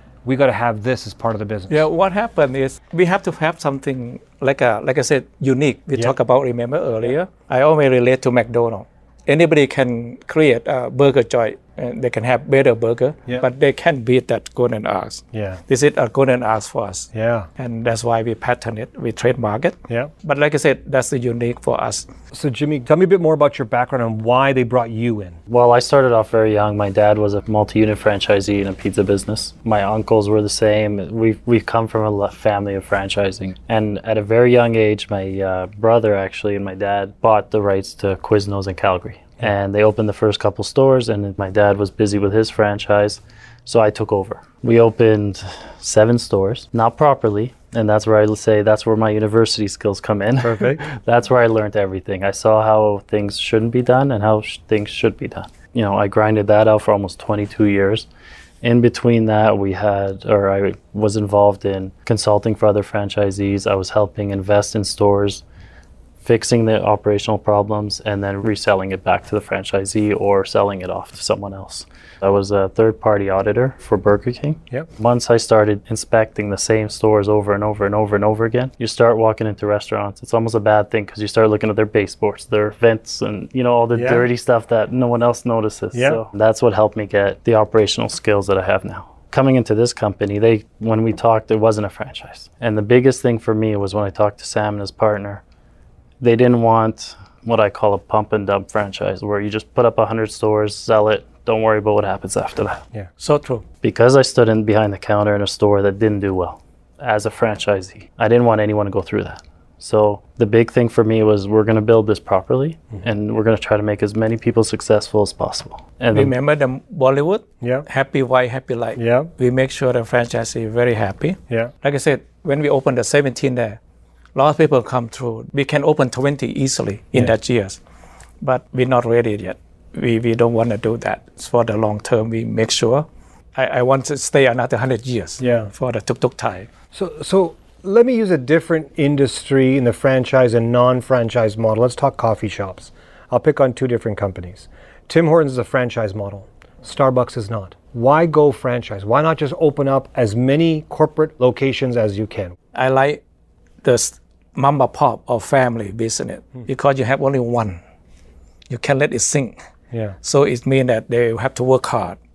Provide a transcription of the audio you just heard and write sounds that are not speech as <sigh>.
we got to have this as part of the business? Yeah, what happened is we have to have something like a like I said unique. We talked about remember earlier. I always relate to McDonald's. Anybody can create a burger joint and they can have better burger, Yeah. but they can't beat that golden arcs. Yeah. This is a golden arcs for us. Yeah. And that's why we patent it, we trademark it. Yeah. But like I said, that's the unique for us. So, Jimmy, tell me a bit more about your background and why they brought you in. Well, I started off very young. My dad was a multi-unit franchisee in a pizza business. My uncles were the same. We've, we've come from a lo- family of franchising. And at a very young age, my uh, brother actually and my dad bought the rights to Quiznos in Calgary. And they opened the first couple stores, and my dad was busy with his franchise. So I took over. We opened seven stores, not properly. And that's where I would say that's where my university skills come in. Perfect. <laughs> that's where I learned everything. I saw how things shouldn't be done and how sh- things should be done. You know, I grinded that out for almost 22 years. In between that, we had, or I was involved in consulting for other franchisees. I was helping invest in stores, fixing the operational problems, and then reselling it back to the franchisee or selling it off to someone else. I was a third party auditor for Burger King. Yep. Once I started inspecting the same stores over and over and over and over again, you start walking into restaurants. It's almost a bad thing because you start looking at their baseboards, their vents, and you know all the Yeah. dirty stuff that no one else notices. Yeah. So that's what helped me get the operational skills that I have now. Coming into this company, they when we talked, it wasn't a franchise, and the biggest thing for me was when I talked to Sam and his partner, they didn't want what I call a pump and dump franchise, where you just put up hundred stores, sell it, don't worry about what happens after that So true. because I stood in behind the counter in a store that didn't do well as a franchisee. I didn't want anyone to go through that. So the big thing for me was we're going to build this properly and we're going to try to make as many people successful as possible. And the- Remember the Bollywood? Yeah. Happy wife, happy life. Yeah. We make sure the franchisee very happy. Yeah. Like I said, when we opened the 17 there, a lot of people come through. We can open 20 easily in that years, but we're not ready yet. We, we don't want to do that. It's for the long term. We make sure. I, I want to stay another 100 years Yeah. for the tuk-tuk Thai. So, so let me use a different industry in the franchise and non-franchise model. Let's talk coffee shops. I'll pick on two different companies. Tim Hortons is a franchise model. Starbucks is not. Why go franchise? Why not just open up as many corporate locations as you can? I like the s- mom and pop or family business because you have only one. You can't let it sink. Yeah. So it means that they have to work hard.